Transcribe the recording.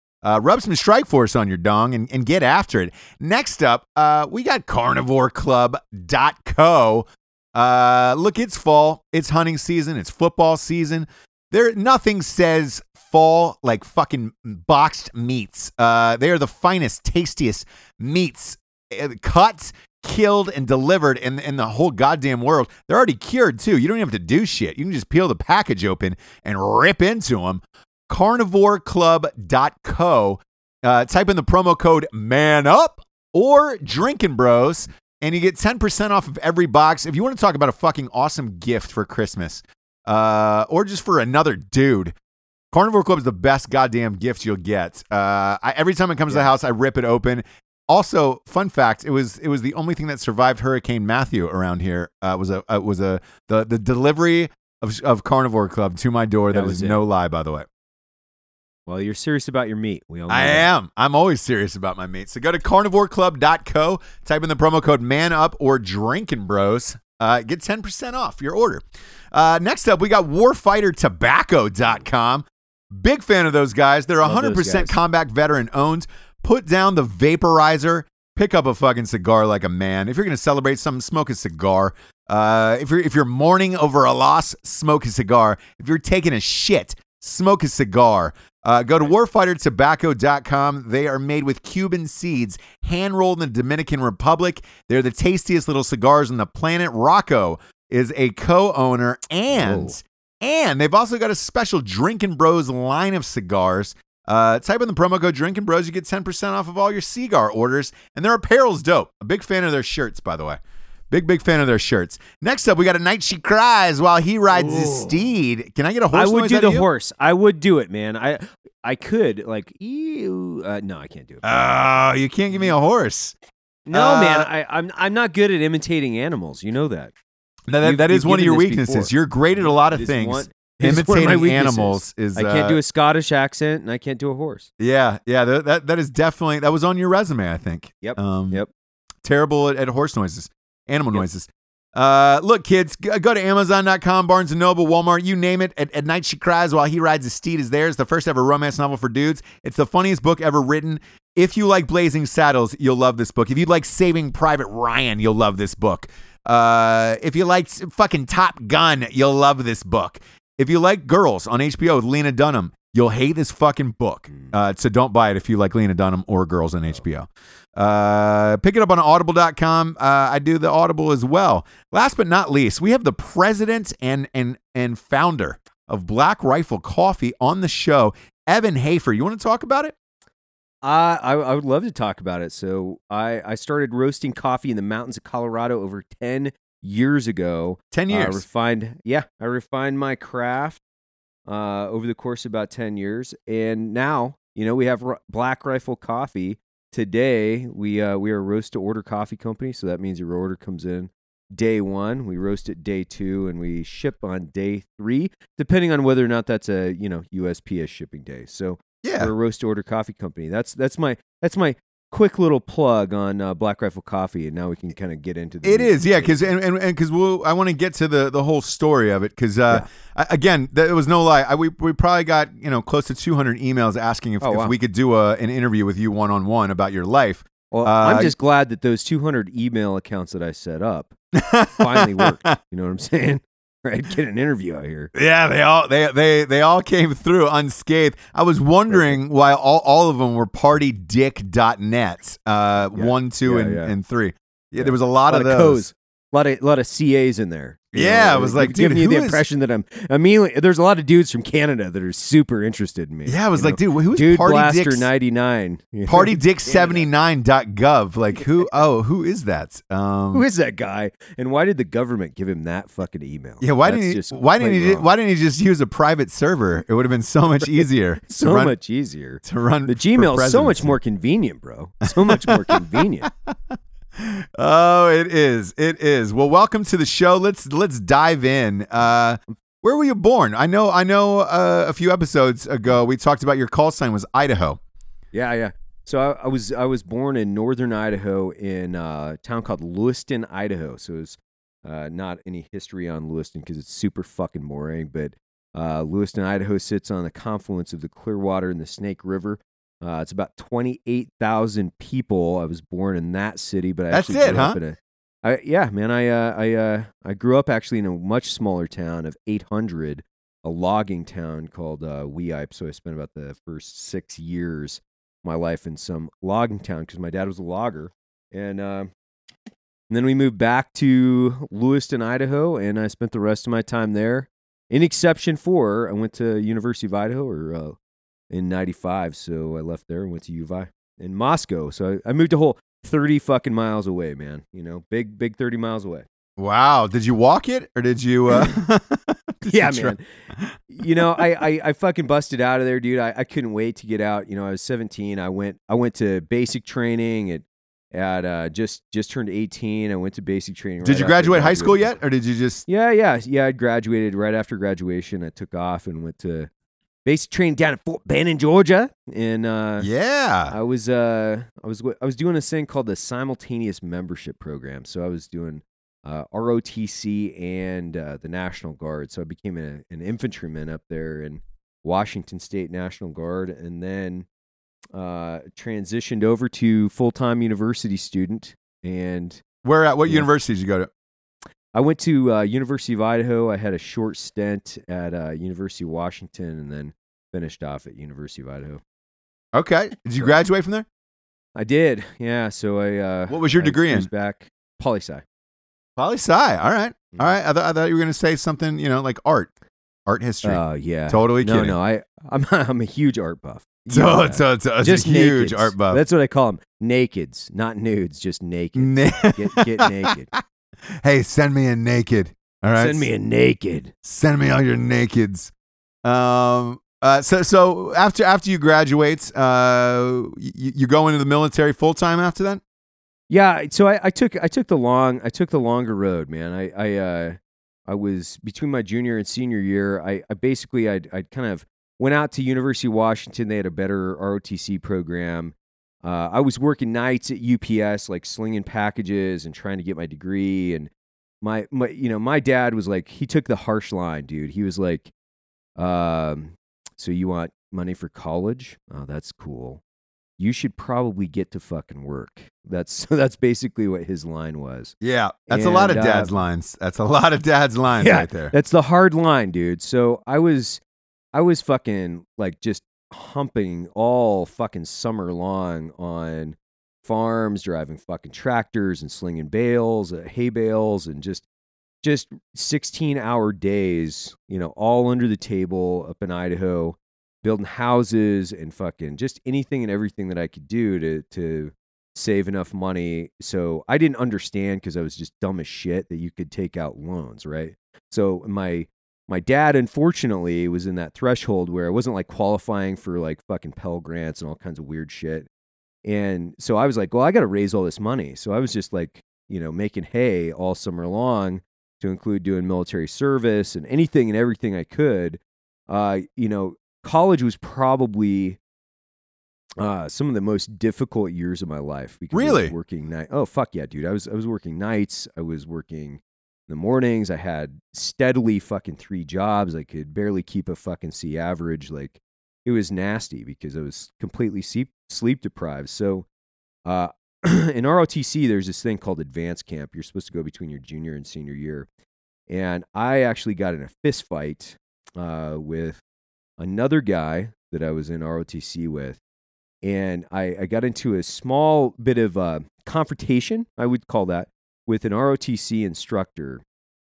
Uh, rub some Strike Force on your dong and, and get after it. Next up, uh, we got CarnivoreClub.co. Uh, look, it's fall. It's hunting season. It's football season. There, nothing says fall like fucking boxed meats. Uh, they are the finest, tastiest meats uh, cut, killed, and delivered in, in the whole goddamn world. They're already cured too. You don't even have to do shit. You can just peel the package open and rip into them. CarnivoreClub.co. Uh, type in the promo code Man Up or Drinking Bros, and you get 10% off of every box. If you want to talk about a fucking awesome gift for Christmas, uh, or just for another dude, Carnivore Club is the best goddamn gift you'll get. Uh, I, every time it comes to the house, I rip it open. Also, fun fact: it was it was the only thing that survived Hurricane Matthew around here. Uh, was a uh, was a the the delivery of of Carnivore Club to my door. That that was no lie, by the way. Well, you're serious about your meat. We all I that. am. I'm always serious about my meat. So go to carnivoreclub.co, type in the promo code man up or drinking bros. Uh, get 10% off your order. Uh, next up, we got warfightertobacco.com. Big fan of those guys. They're Love 100% guys. combat veteran owned. Put down the vaporizer. Pick up a fucking cigar like a man. If you're going to celebrate something, smoke a cigar. Uh, if you're if you're mourning over a loss, smoke a cigar. If you're taking a shit, smoke a cigar. Uh, go to warfightertobacco.com. They are made with Cuban seeds, hand rolled in the Dominican Republic. They're the tastiest little cigars on the planet. Rocco is a co-owner, and Whoa. And they've also got a special Drinking Bros line of cigars. Uh, type in the promo code Drinking Bros, you get 10% off of all your cigar orders. And their apparel's dope. A big fan of their shirts, by the way. Big, big fan of their shirts. Next up, we got a night she cries while he rides his steed. Can I get a horse I would do the horse. I would do it, man. I I could like ew. Uh, no, I can't do it. Oh, you can't give me a horse. no, uh, man. I, I'm I'm not good at imitating animals. You know that. That, that- that is one of your weaknesses. before. You're great at a lot of It is things. one- it is one of my Imitating animals is. I can't do uh, a Scottish accent, and I can't do a horse. Yeah, yeah. That, that that is definitely that was on your resume. I think. Yep, Um, yep. Terrible at, at horse noises, animal Yep. noises. Uh, look, kids, go to Amazon.com, Barnes and Noble, Walmart, you name it. At, at night she cries while he rides his steed is theirs. The first ever romance novel for dudes. It's the funniest book ever written. If you like Blazing Saddles, you'll love this book. If you like Saving Private Ryan, you'll love this book. Uh, if you like fucking Top Gun, you'll love this book. If you like Girls on HBO with Lena Dunham, you'll hate this fucking book. Uh, so don't buy it if you like Lena Dunham or Girls on HBO. Uh, pick it up on audible.com. Uh, I do the Audible as well. Last but not least, we have the president and and and founder of Black Rifle Coffee on the show, Evan Hafer. You want to talk about it? Uh, I I would love to talk about it. So I I started roasting coffee in the mountains of Colorado over ten years ago. 10 I years. refined, yeah, I refined my craft uh, over the course of about 10 years. And now, you know, we have R- Black Rifle Coffee. Today, we, uh, we are a roast to order coffee company. So that means your order comes in day one. We roast it day two and we ship on day three, depending on whether or not that's a, you know, USPS shipping day. So yeah. we're a roast to order coffee company. That's, that's my, that's my quick little plug on uh, Black Rifle Coffee. And now we can kind of get into the It meat yeah, because and and because we'll, I want to get to the the whole story of it because uh, I- again, there was no lie. I, we we probably got you know close to 200 emails asking if, Oh, if wow. we could do a, an interview with you one on one about your life. Well, Uh, I'm just glad that those 200 email accounts that I set up finally worked. You know what I'm saying? Right? Get an interview out here. Yeah, they all they they they all came through unscathed. I was wondering why all, all of them were partydick.net. Uh Yeah. one, two, Yeah, and, yeah. and three. Yeah, there was a lot, A lot of of those. A lot of a lot of CAs in there. Yeah, know, I was like, giving dude, you the is- impression that I'm immediately. There's a lot of dudes from Canada that are super interested in me. Yeah, I was like, know? dude, who's dude Party blaster Dicks? 99. you know? Partydick79.gov. Like who oh, who is that? Um Who is that guy? And why did the government give him that fucking email? yeah, why That's didn't he, just why didn't he wrong. why didn't he just use a private server? It would have been so much easier so run, much easier? to run The Gmail is so much more convenient, bro. So much more convenient. Oh, it is. It is. Well, welcome to the show. Let's let's dive in. Uh where were you born? I know I know uh, a few episodes ago we talked about your call sign was Idaho. Yeah, yeah. So I, I was I was born in northern Idaho in uh, a town called Lewiston, Idaho. So it's uh, not any history on Lewiston because it's super fucking boring. But uh, Lewiston, Idaho sits on the confluence of the Clearwater and the Snake River. Uh, it's about twenty eight thousand people. I was born in that city, but I That's actually it, grew up huh? in a I, yeah, man. I uh, I uh, I grew up actually in a much smaller town of eight hundred. a logging town called uh, Weippe. So I spent about the first six years of my life in some logging town because my dad was a logger, and, uh, and then we moved back to Lewiston, Idaho, and I spent the rest of my time there. In exception for, I went to University of Idaho or uh, in '95, so I left there and went to UVI in Moscow. So I, I moved a whole 30 fucking miles away, man. You know, big, big 30 miles away. Wow. Did you walk it or did you? Uh, did yeah, you man. You know, I, I, I fucking busted out of there, dude. I, I couldn't wait to get out. You know, I was 17. I went I went to basic training at at uh, just just turned 18. I went to basic training. Did right you graduate high school yet, or did you just? Yeah, yeah, yeah. I graduated right after graduation. I took off and went to basic training down at Fort Benning, Georgia, and uh, Yeah. I was uh I was I was doing this thing called the simultaneous membership program. So I was doing uh, ROTC and uh, the National Guard. So I became a, an infantryman up there in Washington State National Guard, and then uh, transitioned over to full time university student. And Where at? What Yeah. university did you go to? I went to uh, University of Idaho. I had a short stint at uh, University of Washington, and then finished off at University of Idaho. Okay. Did you graduate from there? I did, yeah. So I. Uh, What was your I degree in? Back poli sci. Poli sci. All right. All right. I, th- I thought you were going to say something, you know, like art, art history. Oh yeah, Totally no, kidding. no. I I'm I'm a huge art buff. so, Yeah. so, so it's just a huge nakeds. art buff. That's what I call them. Nakeds, not nudes, just naked. Na- Get get naked. Hey, send me a naked. All right. Send me a naked. Send me all your nakeds. Um. Uh. So so after after you graduate, uh, you, you go into the military full time after that. Yeah, so I, I took I took the long I took the longer road, man. I I uh I was between my junior and senior year. I, I basically I I kind of went out to University of Washington. They had a better ROTC program. Uh, I was working nights at UPS, like slinging packages and trying to get my degree. And my my you know my dad was like he took the harsh line, dude. He was like, um, so you want money for college? Oh, that's cool you should probably get to fucking work. That's that's basically what his line was. Yeah, that's a lot of dad's uh, lines. That's a lot of dad's lines Yeah. right there. That's the hard line, dude. So I was I was fucking like just humping all fucking summer long on farms, driving fucking tractors and slinging bales, uh, hay bales and just just 16 hour days, you know, all under the table up in Idaho, building houses and fucking just anything and everything that I could do to to save enough money. So I didn't understand because I was just dumb as shit that you could take out loans, right? So my my dad unfortunately was in that threshold where I wasn't like qualifying for like fucking Pell grants and all kinds of weird shit. And so I was like, well, I got to raise all this money. So I was just like, you know, making hay all summer long to include doing military service and anything and everything I could. Uh, you know, college was probably uh, some of the most difficult years of my life because I was Really? working night. Oh fuck yeah, dude! I was I was working nights. I was working in the mornings. I had steadily fucking three jobs. I could barely keep a fucking C average. Like it was nasty because I was completely sleep sleep deprived. So uh, in ROTC, there's this thing called advanced camp. You're supposed to go between your junior and senior year, and I actually got in a fist fight uh, with another guy that I was in ROTC with, and I, I got into a small bit of uh, confrontation, I would call that, with an ROTC instructor,